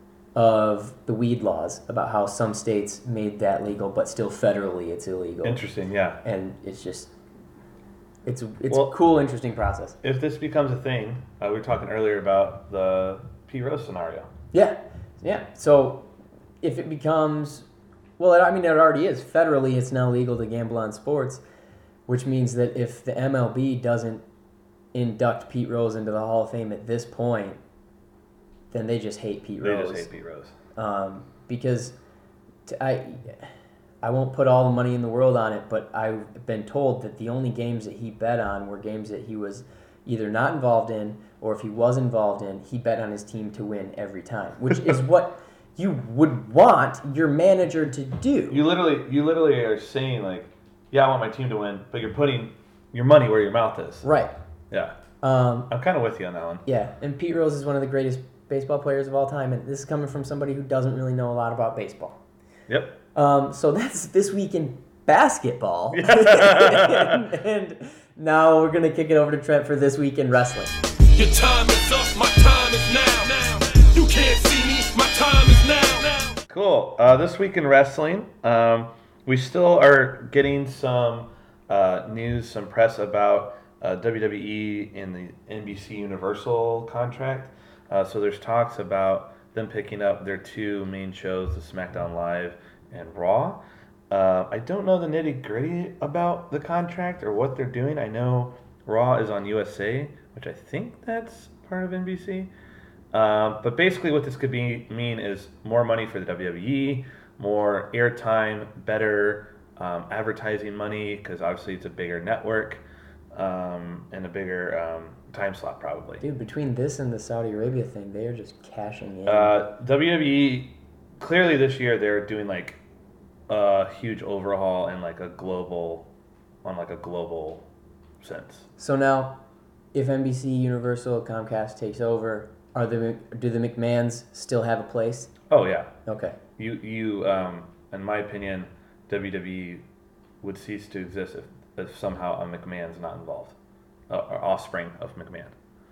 of the weed laws about how some states made that legal, but still federally it's illegal Interesting. Yeah. and it's just it's it's Well- a cool interesting process If this becomes a thing, uh, we were talking earlier about the P Rose scenario. yeah yeah so if it becomes well it, i mean it already is federally it's now legal to gamble on sports which means that if the mlb doesn't induct pete rose into the hall of fame at this point then they just hate pete They rose just hate Pete Rose. um, because t- I I won't put all the money in the world on it, but I've been told that the only games that he bet on were games that he was either not involved in or if he was involved in, he bet on his team to win every time, which is what you would want your manager to do. You literally, you literally are saying like, "Yeah, I want my team to win," but you're putting your money where your mouth is. Right. Yeah, Um, I'm kind of with you on that one. yeah, and Pete Rose is one of the greatest baseball players of all time, and this is coming from somebody who doesn't really know a lot about baseball. Yep. Um, so that's this week in basketball. and, and now we're going to kick it over to Trent for this week in wrestling. Your time is up, my time is now. You can't see me, my time is now. Cool. Uh, this week in wrestling, um, we still are getting some uh, news, some press about uh, WWE and the NBC Universal contract. Uh, so there's talks about them picking up their two main shows, the SmackDown Live and Raw. Uh, I don't know the nitty gritty about the contract or what they're doing. I know Raw is on USA, which I think that's part of Uh, NBC. Um, but basically, what this could be, mean is more money for the WWE, more airtime, better um, advertising money because obviously it's a bigger network um, and a bigger um, time slot probably. Dude, between this and the Saudi Arabia thing, they are just cashing in. Uh, WWE clearly this year they're doing like a huge overhaul and like a global on like a global sense. so now, if NBC, Universal, Comcast takes over, are the do the McMahons still have a place? Oh yeah, Okay. you you um, in my opinion, WWE would cease to exist if, if somehow a McMahon's not involved, uh, or offspring of McMahon.